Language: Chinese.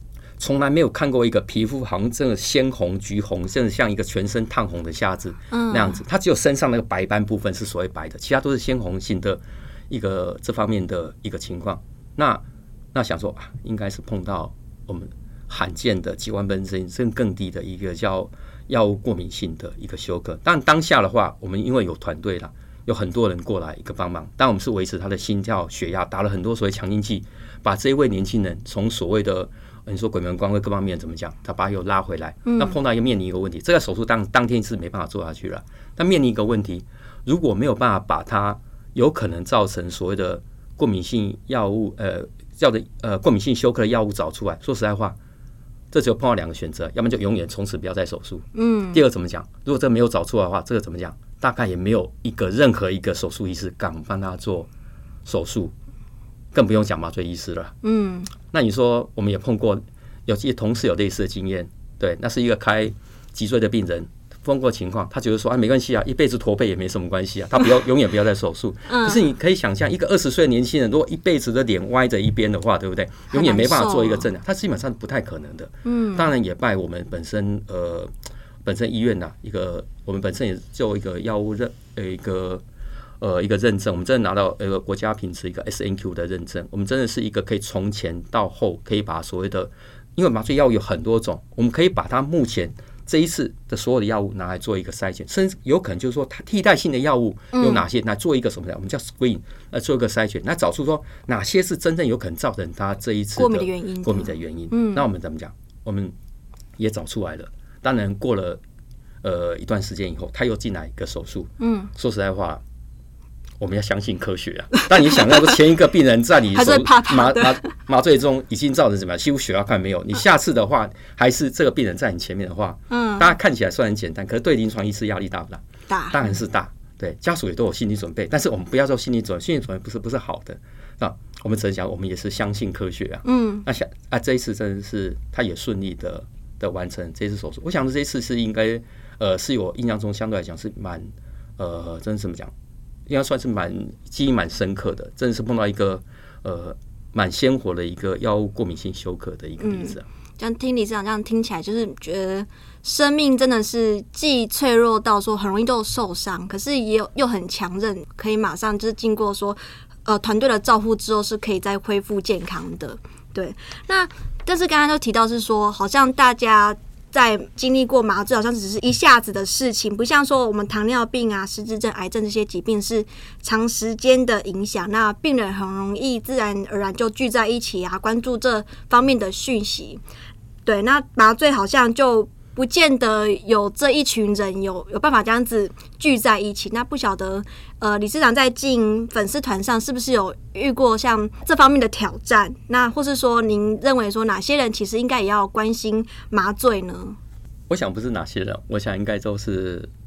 从来没有看过一个皮肤好像真的鲜红、橘红，甚至像一个全身烫红的虾子那样子。它只有身上那个白斑部分是所谓白的，其他都是鲜红性的一个这方面的一个情况。那那想说啊，应该是碰到我们罕见的几万分之一甚至更低的一个叫。药物过敏性的一个休克，但当下的话，我们因为有团队了，有很多人过来一个帮忙，但我们是维持他的心跳、血压，打了很多所谓强心剂，把这一位年轻人从所谓的你说鬼门关或各方面怎么讲，他把他又拉回来。那碰到一个面临一个问题，这个手术当当天是没办法做下去了。但面临一个问题，如果没有办法把他有可能造成所谓的过敏性药物，呃，叫的呃过敏性休克的药物找出来，说实在话。这只有碰到两个选择，要么就永远从此不要再手术。嗯，第二怎么讲？如果这没有找出来的话，这个怎么讲？大概也没有一个任何一个手术医师敢帮他做手术，更不用讲麻醉医师了。嗯，那你说我们也碰过，有些同事有类似的经验，对，那是一个开脊椎的病人。碰过情况，他觉得说啊，没关系啊，一辈子驼背也没什么关系啊，他不要 永远不要再手术。可是你可以想象，一个二十岁的年轻人，如果一辈子的脸歪着一边的话，对不对？永远没办法做一个正的，他基本上不太可能的。嗯，当然也拜我们本身呃本身医院呐，一个我们本身也就一个药物认呃一个呃一个认证，我们真的拿到一个国家品质一个 SNQ 的认证，我们真的是一个可以从前到后可以把所谓的，因为麻醉药物有很多种，我们可以把它目前。这一次的所有的药物拿来做一个筛选，甚至有可能就是说，它替代性的药物有哪些？来做一个什么的？我们叫 screen，呃做一个筛选，那找出说哪些是真正有可能造成它这一次过敏的原因。过敏的原因。嗯，那我们怎么讲？我们也找出来了。当然过了呃一段时间以后，他又进来一个手术。嗯，说实在话。我们要相信科学啊！但你想要说前一个病人在你手 麻麻麻醉中已经造成什么？几乎血压看没有。你下次的话，还是这个病人在你前面的话，嗯，大家看起来虽然简单，可是对临床医师压力大不大？大，当然是大。对，家属也都有心理准备。但是我们不要做心理准备，心理准备不是不是好的那。我们只能讲，我们也是相信科学啊。嗯，那想啊，这一次真的是他也顺利的的完成这次手术。我想这一次是应该呃，是我印象中相对来讲是蛮呃，真的怎么讲？应该算是蛮记忆蛮深刻的，真的是碰到一个呃蛮鲜活的一个药物过敏性休克的一个例子。这样听理事长这样听起来，就是觉得生命真的是既脆弱到说很容易都受伤，可是也有又很强韧，可以马上就是经过说呃团队的照护之后是可以再恢复健康的。对，那但是刚刚就提到是说，好像大家。在经历过麻醉，好像只是一下子的事情，不像说我们糖尿病啊、失智症、癌症这些疾病是长时间的影响。那病人很容易自然而然就聚在一起啊，关注这方面的讯息。对，那麻醉好像就。不见得有这一群人有有办法这样子聚在一起。那不晓得，呃，理事长在进粉丝团上是不是有遇过像这方面的挑战？那或是说，您认为说哪些人其实应该也要关心麻醉呢？我想不是哪些人，我想应该都是